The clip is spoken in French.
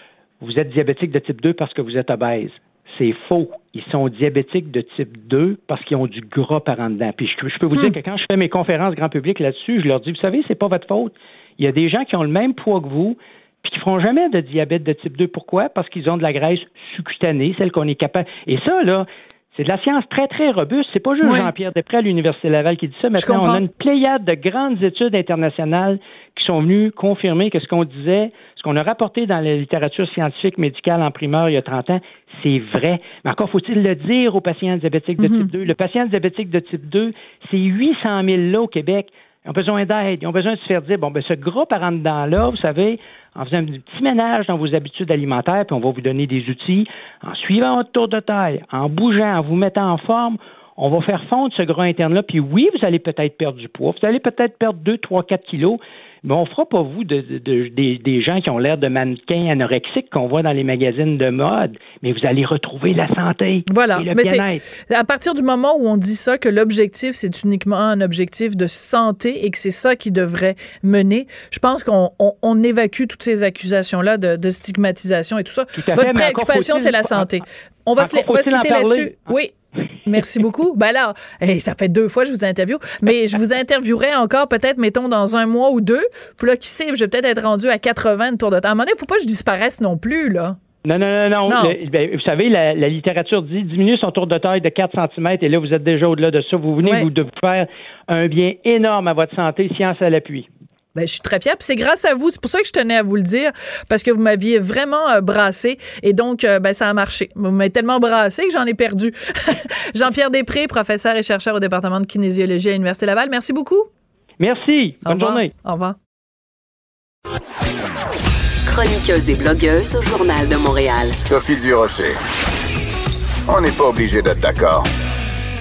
vous êtes diabétique de type 2 parce que vous êtes obèse. C'est faux. Ils sont diabétiques de type 2 parce qu'ils ont du gras par en dedans. Puis je, je peux vous dire que quand je fais mes conférences grand public là-dessus, je leur dis, vous savez, c'est pas votre faute. Il y a des gens qui ont le même poids que vous, puis qui feront jamais de diabète de type 2. Pourquoi? Parce qu'ils ont de la graisse sous-cutanée, celle qu'on est capable. Et ça, là, c'est de la science très, très robuste. C'est pas juste Oui. Jean-Pierre Després à l'Université Laval qui dit ça. Maintenant, on a une pléiade de grandes études internationales qui sont venues confirmer que ce qu'on disait, ce qu'on a rapporté dans la littérature scientifique médicale en primeur il y a 30 ans, c'est vrai. Mais encore faut-il le dire aux patients diabétiques de type 2. Le patient diabétique de type 2, c'est 800 000 là au Québec. Ils ont besoin d'aide. Ils ont besoin de se faire dire, bon, ben, ce gras par en dedans-là, vous savez, en faisant un petit ménage dans vos habitudes alimentaires, puis on va vous donner des outils, en suivant votre tour de taille, en bougeant, en vous mettant en forme, on va faire fondre ce gras interne-là. Puis oui, vous allez peut-être perdre du poids. Vous allez peut-être perdre 2, 3, 4 kilos. Mais on fera pas vous de, de- de- des, des gens qui ont l'air de mannequins anorexiques qu'on voit dans les magazines de mode. Mais vous allez retrouver la santé Voilà. et le Mais c'est-. À partir du moment où on dit ça, que l'objectif, c'est uniquement un objectif de santé et que c'est ça qui devrait mener, je pense qu'on on, on évacue toutes ces accusations-là de, de stigmatisation et tout ça. fait, Votre encore préoccupation, c'est la santé. On va, se, on va se quitter là-dessus. Oui. Merci beaucoup. Ben alors, hey, ça fait deux fois que je vous interviewe, mais je vous interviewerai encore peut-être, mettons, dans un mois ou deux. Puis là, qui sait, je vais peut-être être rendu à 80 de tour de temps. À un moment donné, il ne faut pas que je disparaisse non plus, là. Non, non, non, non. Non. Le- ben, vous savez, la, la littérature dit diminue son tour de taille de 4 cm et là, vous êtes déjà au-delà de ça. Vous venez Ouais. vous de vous faire un bien énorme à votre santé, science à l'appui. Ben, je suis très fière. Puis c'est grâce à vous. C'est pour ça que je tenais à vous le dire, parce que vous m'aviez vraiment euh, brassé. Et donc, euh, ben, ça a marché. Vous m'avez tellement brassé que j'en ai perdu. Jean-Pierre Després, professeur et chercheur au département de kinésiologie à l'Université Laval. Merci beaucoup. Merci. Au Bonne revoir. journée. Au revoir. Chroniqueuse et blogueuse au Journal de Montréal. Sophie Durocher. On n'est pas obligé d'être d'accord.